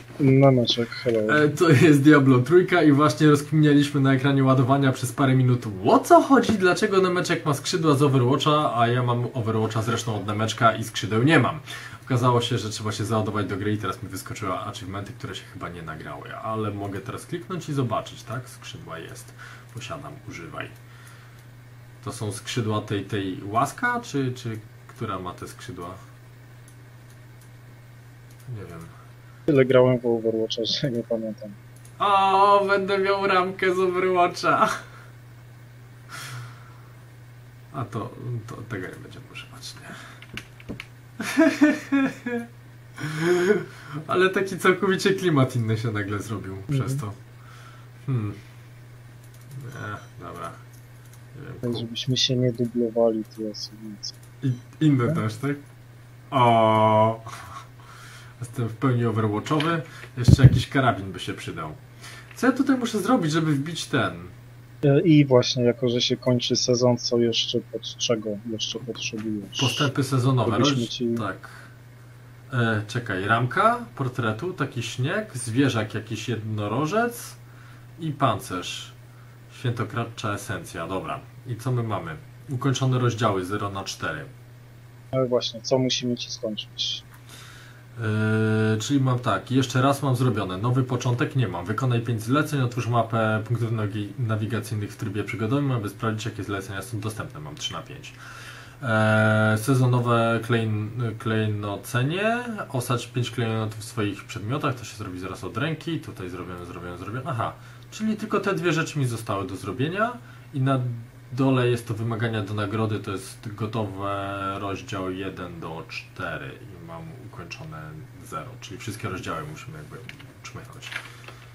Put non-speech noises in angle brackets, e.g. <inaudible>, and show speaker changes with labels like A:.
A: Nameczek, hello.
B: E, To jest Diablo trójka i właśnie rozkminialiśmy na ekranie ładowania przez parę minut o co chodzi, dlaczego Nemeczek ma skrzydła z Overwatcha, a ja mam Overwatcha zresztą od Nemeczka i skrzydeł nie mam. Okazało się, że trzeba się załadować do gry i teraz mi wyskoczyły achievementy, które się chyba nie nagrały, ale mogę teraz kliknąć i zobaczyć, tak? Skrzydła jest. Posiadam, używaj. To są skrzydła tej, tej łaska, czy, czy która ma te skrzydła? Nie wiem.
A: Tyle grałem w Overwatcha, że nie pamiętam.
B: O, będę miał ramkę z Overwatcha. A to, to tego nie będziemy używać, nie? <laughs> Ale taki całkowicie klimat inny się nagle zrobił przez to. Hmm. Nie, dobra. Nie wiem,
A: Tak, żebyśmy się nie dublowali, to jest nic.
B: I, inny też, tak? O. Jestem w pełni overwatchowy. Jeszcze jakiś karabin by się przydał. Co ja tutaj muszę zrobić, żeby wbić ten?
A: E, I właśnie, jako że się kończy sezon, co jeszcze, pod czego jeszcze potrzebujesz?
B: Postępy sezonowe. Roz...
A: ci-
B: Tak. E, czekaj, ramka portretu, taki śnieg, zwierzak, jakiś jednorożec i pancerz. Świętokradcza esencja, dobra. I co my mamy? Ukończone rozdziały 0 na 4.
A: Ale właśnie, co musimy ci skończyć?
B: Yy, czyli mam tak, jeszcze raz mam zrobione. Nowy początek nie mam. Wykonaj 5 zleceń, otwórz mapę punktów nawigacyjnych w trybie przygodowym, aby sprawdzić, jakie zlecenia są dostępne. Mam 3 na 5. Eee, sezonowe klein, klejnocenie. Osadź 5 klejnotów w swoich przedmiotach. To się zrobi zaraz od ręki. Tutaj zrobione, zrobione, zrobione. Aha, czyli tylko te dwie rzeczy mi zostały do zrobienia. I na dole jest to wymagania do nagrody. To jest gotowe rozdział 1 do 4. I mam ukończone 0. Czyli wszystkie rozdziały musimy jakby czmychnąć.